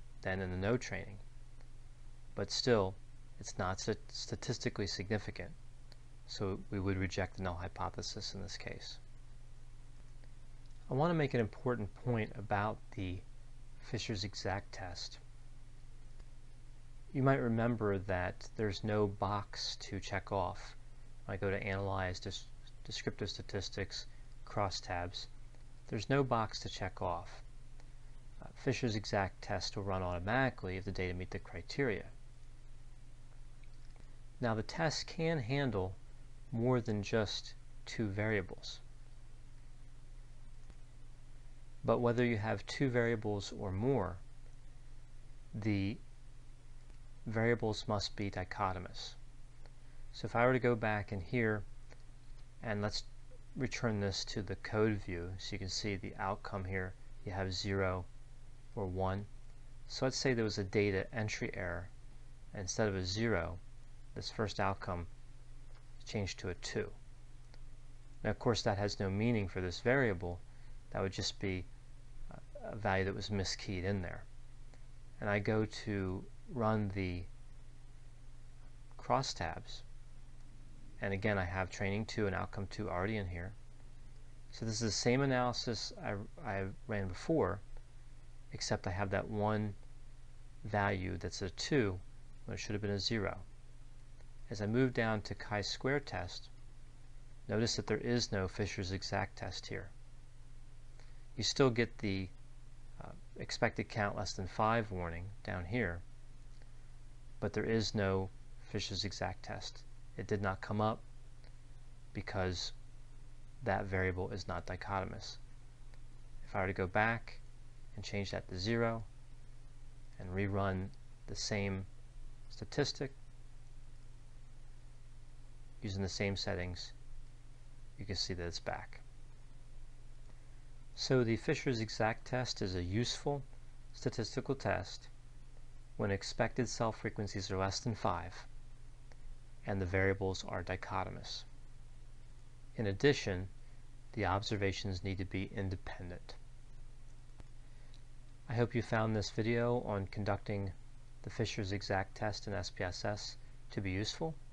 than in the no training. But still, it's not st statistically significant, so we would reject the null hypothesis in this case. I want to make an important point about the Fisher's exact test you might remember that there's no box to check off. I go to Analyze Descriptive Statistics, Crosstabs. There's no box to check off. Uh, Fisher's exact test will run automatically if the data meet the criteria. Now the test can handle more than just two variables. But whether you have two variables or more, the variables must be dichotomous. So if I were to go back in here and let's return this to the code view so you can see the outcome here you have 0 or 1 so let's say there was a data entry error instead of a 0 this first outcome changed to a 2 now of course that has no meaning for this variable that would just be a value that was miskeyed in there and I go to run the crosstabs. And again, I have training 2 and outcome 2 already in here. So this is the same analysis I, I ran before, except I have that one value that's a 2 when it should have been a 0. As I move down to chi-square test, notice that there is no Fisher's exact test here. You still get the uh, expected count less than 5 warning down here, but there is no Fisher's exact test. It did not come up because that variable is not dichotomous. If I were to go back and change that to 0 and rerun the same statistic using the same settings, you can see that it's back. So the Fisher's exact test is a useful statistical test when expected cell frequencies are less than 5 and the variables are dichotomous. In addition, the observations need to be independent. I hope you found this video on conducting the Fisher's exact test in SPSS to be useful.